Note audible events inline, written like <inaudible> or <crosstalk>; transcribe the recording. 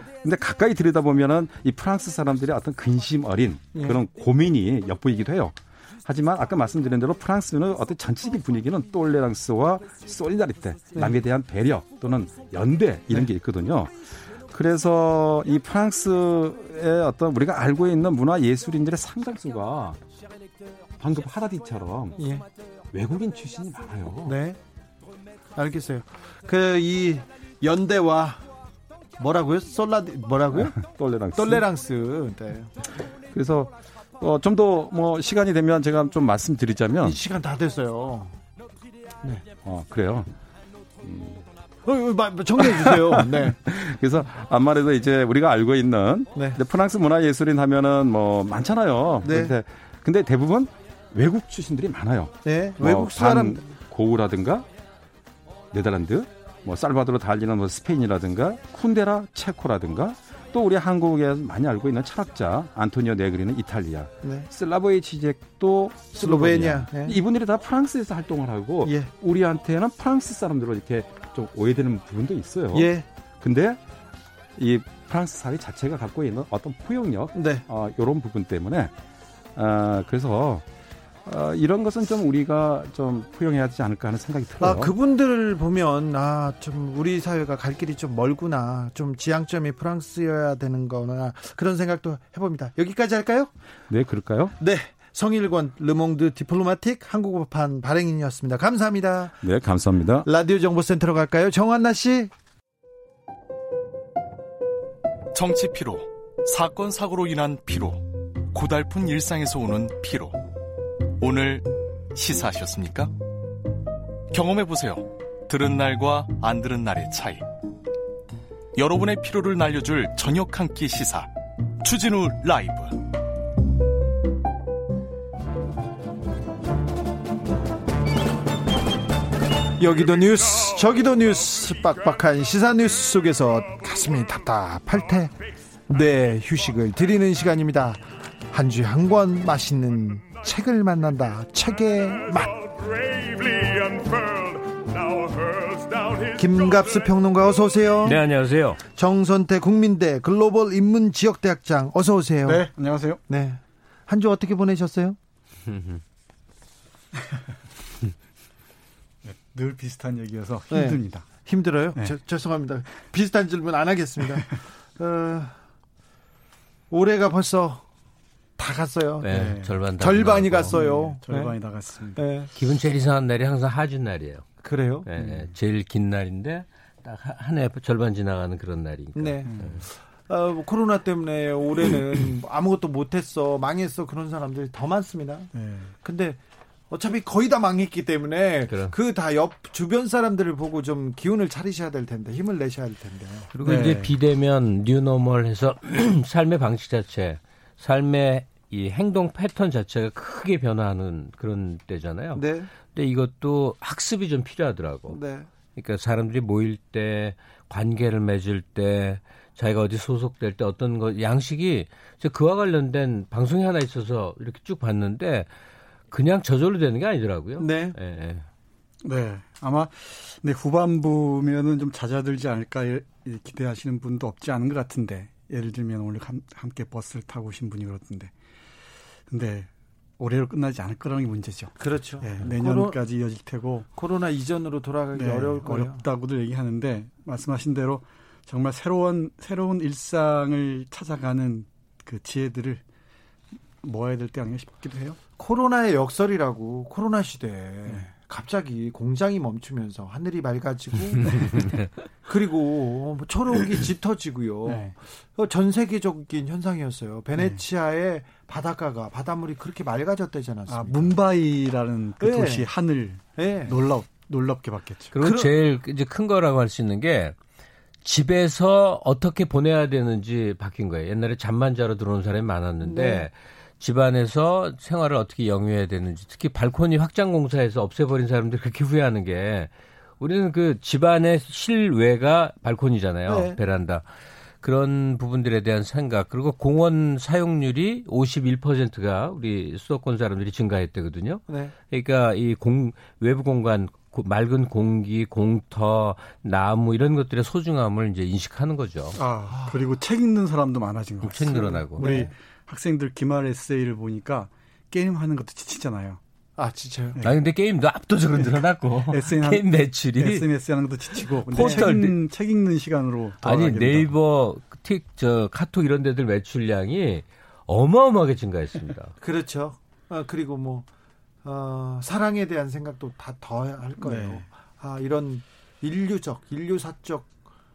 근데 가까이 들여다보면은 이 프랑스 사람들의 어떤 근심 어린 예. 그런 고민이 엿보이기도 해요. 하지만 아까 말씀드린 대로 프랑스는 어떤 전체적인 분위기는 똘레랑스와 솔리다리테, 네. 남에 대한 배려 또는 연대 이런 게 있거든요. 그래서 이 프랑스의 어떤 우리가 알고 있는 문화 예술인들의 상당수가 방금 하다디처럼 예. 외국인 출신이 많아요. 네. 알겠어요. 그 이 연대와 뭐라고요? 솔라디 뭐라고요? <laughs> 똘레랑스. 똘레랑스. 네. 그래서 어, 좀 더 뭐 시간이 되면 제가 좀 말씀드리자면 시간 다 됐어요. 네. 어 그래요. 음. 어, 정리해 주세요. <laughs> 네. 그래서 아무래도 이제 우리가 알고 있는 네. 프랑스 문화 예술인 하면은 뭐 많잖아요. 네. 근데, 근데 대부분 외국 출신들이 많아요. 네. 뭐 외국 사람 고우라든가 네덜란드, 뭐 살바도르 달리는 뭐 스페인이라든가 쿤데라 체코라든가 또 우리 한국에서 많이 알고 있는 철학자 안토니오 네그리는 이탈리아, 네. 슬라보이 지젝도 슬로베니아. 네. 이분들이 다 프랑스에서 활동을 하고 예. 우리한테는 프랑스 사람들로 이렇게 좀 오해되는 부분도 있어요. 예. 근데 이 프랑스 사회 자체가 갖고 있는 어떤 포용력, 네. 어, 이런 부분 때문에 어, 그래서 어, 이런 것은 좀 우리가 좀 포용해야 되지 않을까 하는 생각이 들어요. 아, 그분들을 보면 아, 좀 우리 사회가 갈 길이 좀 멀구나. 좀 지향점이 프랑스여야 되는 거나 그런 생각도 해 봅니다. 여기까지 할까요? 네, 그럴까요? 네. 성일권 르몽드 디플로마틱 한국어판 발행인이었습니다. 감사합니다. 네, 감사합니다. 라디오 정보센터로 갈까요? 정한나 씨. 정치 피로, 사건 사고로 인한 피로, 고달픈 일상에서 오는 피로. 오늘 시사하셨습니까? 경험해 보세요. 들은 날과 안 들은 날의 차이. 여러분의 피로를 날려줄 저녁 한 끼 시사. 추진우 라이브. 여기도 뉴스, 저기도 뉴스, 빡빡한 시사 뉴스 속에서 가슴이 답답할 때, 네, 휴식을 드리는 시간입니다. 한 주에 한 권 맛있는 책을 만난다. 책의 맛. 김갑수 평론가 어서 오세요. 네, 안녕하세요. 정선태 국민대 글로벌 인문 지역대학장 어서 오세요. 네, 안녕하세요. 네. 한 주 어떻게 보내셨어요? <laughs> 늘 비슷한 얘기여서 네. 힘듭니다. 네. 힘들어요? 네. 저, 죄송합니다. 비슷한 질문 안 하겠습니다. <laughs> 어, 올해가 벌써 다 갔어요. 네, 네. 절반 절반이 갔어요. 네, 절반이 다 갔습니다. 네. 기분 제일 이상한 날이 항상 하준 날이에요. 그래요? 네, 음. 제일 긴 날인데 딱 한 해 절반 지나가는 그런 날이니까. 네. 음. 어, 뭐 코로나 때문에 올해는 <clears throat> 아무것도 못했어, 망했어 그런 사람들이 더 많습니다. 네. 근데 어차피 거의 다 망했기 때문에 그 다 옆 주변 사람들을 보고 좀 기운을 차리셔야 될 텐데 힘을 내셔야 될 텐데. 그리고 네. 이제 비대면 뉴노멀해서 <clears throat> 삶의 방식 자체 삶의 이 행동 패턴 자체가 크게 변화하는 그런 때잖아요. 네. 근데 이것도 학습이 좀 필요하더라고. 네. 그러니까 사람들이 모일 때 관계를 맺을 때 자기가 어디 소속될 때 어떤 거 양식이 그와 관련된 방송이 하나 있어서 이렇게 쭉 봤는데 그냥 저절로 되는 게 아니더라고요. 네. 네. 네. 아마 네, 후반부면은 좀 잦아들지 않을까 기대하시는 분도 없지 않은 것 같은데 예를 들면 오늘 함께 버스를 타고 오신 분이 그렇던데. 근데 올해로 끝나지 않을 거라는 게 문제죠. 그렇죠. 네, 내년까지 코로, 이어질 테고 코로나 이전으로 돌아가기 네, 어려울 거예요. 어렵다고들 얘기하는데 말씀하신 대로 정말 새로운 새로운 일상을 찾아가는 그 지혜들을 모아야 될 때 아닌가 싶기도 해요. 코로나의 역설이라고 코로나 시대에 네. 갑자기 공장이 멈추면서 하늘이 맑아지고 <laughs> 그리고 뭐 초록이 짙어지고요. 네. 어, 전 세계적인 현상이었어요. 베네치아의 네. 바닷가가 바닷물이 그렇게 맑아졌다지 않았습니까? 아, 문바이라는 그 네. 도시 하늘 네. 놀랍 놀랍게 바뀌었죠. 그리고 그럼, 제일 이제 큰 거라고 할 수 있는 게 집에서 어떻게 보내야 되는지 바뀐 거예요. 옛날에 잠만 자러 들어오는 사람이 많았는데 네. 집안에서 생활을 어떻게 영위해야 되는지 특히 발코니 확장 공사에서 없애버린 사람들 그렇게 후회하는 게 우리는 그 집안의 실외가 발코니잖아요. 네. 베란다. 그런 부분들에 대한 생각 그리고 공원 사용률이 51%가 우리 수도권 사람들이 증가했대거든요. 네. 그러니까 이 공 외부 공간 맑은 공기, 공터, 나무 이런 것들의 소중함을 이제 인식하는 거죠. 아 그리고 책 읽는 사람도 많아진 것 같아요. 책 늘어나고. 우리 네. 학생들 기말 에세이를 보니까 게임하는 것도 지치잖아요. 아, 진짜요? 네. 아, 근데 게임도 압도적으로 늘어났고. SN 게임 매출이. SNS 하는 것도 지치고. 포털. 책, 책 읽는 시간으로. 아니, 네이버, 틱, 저, 카톡 이런 데들 매출량이 어마어마하게 증가했습니다. <laughs> 그렇죠. 아, 그리고 뭐, 어, 사랑에 대한 생각도 다 더 할 거예요. 네. 아, 이런 인류적, 인류사적